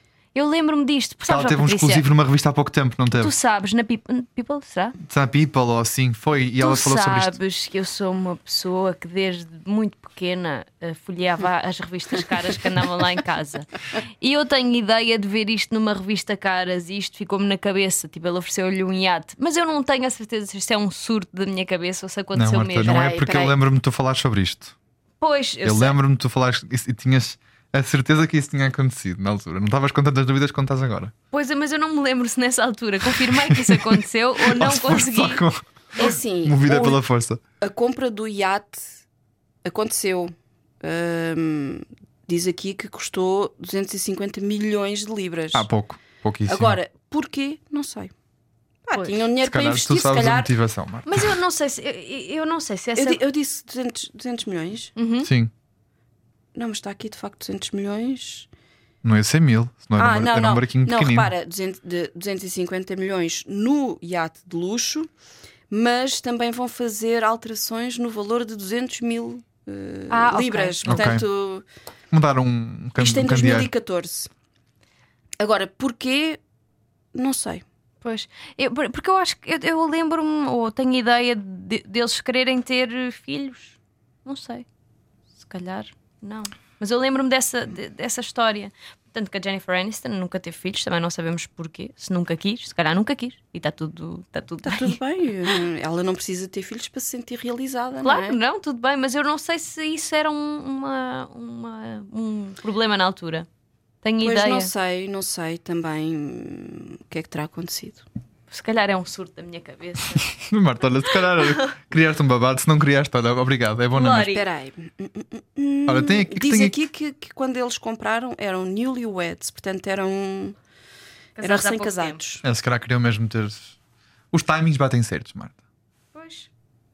Eu lembro-me disto, porque sabes, ela ó, teve um Patrícia, exclusivo numa revista há pouco tempo, não teve? Tu sabes, na Peop- People, será? Na People ou assim, foi. E ela tu falou sobre isto. sabes que eu sou uma pessoa que desde muito pequena eh, folheava as revistas caras que andavam lá em casa. E eu tenho ideia de ver isto numa revista caras e isto ficou-me na cabeça. Tipo, ele ofereceu-lhe um iate. Mas eu não tenho a certeza se isto é um surto da minha cabeça ou se Não, aconteceu Marta, mesmo. não é Peraí, porque eu peraí. lembro-me de tu falar sobre isto. Pois, eu, Eu, sei. lembro-me de tu falares isso e tinhas a certeza que isso tinha acontecido na altura. Não estavas com tantas dúvidas quanto estás agora. Pois é, mas eu não me lembro se nessa altura confirmei que isso aconteceu ou não Ou se for consegui. só com- É assim, Movida o- pela força. A compra do iate aconteceu. Ahm, diz aqui que custou 250 milhões de libras. Há pouco. Ah, Pouquíssimo. Agora, porquê? Não sei. Ah, Pois. tinham dinheiro se calhar para investir, tu se sabes a calhar. motivação, Marta. Mas eu não sei se eu, eu não sei se essa Uhum. Eu, di- eu disse 200, 200 milhões. Hum? Sim. Não, mas está aqui de facto 200 milhões. Ah, Não ia ser mil. Não Ah, era, um, bar- era um barquinho não pequenino. repara, 200, de 250 milhões no iate de luxo, mas também vão fazer alterações no valor de 200 mil eh, Ah, ok. libras. Ok. Portanto. Mudar um, um, can- é Isto é em um candeeiro. 2014. Agora, porquê? Não sei. Pois, eu- por- porque eu acho que eu, eu lembro-me ou tenho ideia de- deles quererem ter eh, filhos. Não sei. Se calhar não. Mas eu lembro-me dessa, de- dessa história. Tanto que a Jennifer Aniston nunca teve filhos, também não sabemos porquê. Se nunca quis, se calhar nunca quis. E está tudo, está tudo Está bem. Tá tudo bem. eh, Ela não precisa ter filhos para se sentir realizada, Claro, não é? não, tudo bem, mas eu não sei se isso era um, uma, uma- um problema na altura. Tenho Pois ideia. não sei, não sei também hum, o que é que terá acontecido. Se calhar é um surto da minha cabeça. Marta, olha, se calhar criaste um babado, se não criaste, olha, obrigado. É bom não Glória. é? Sim. Espera aí. Olha, hum, tem aqui, Diz tem aqui que, que quando eles compraram eram newlyweds, portanto eram, eram Casados há pouco recém-casados. É, se calhar queriam mesmo ter. Os timings batem certos, Marta. Pois.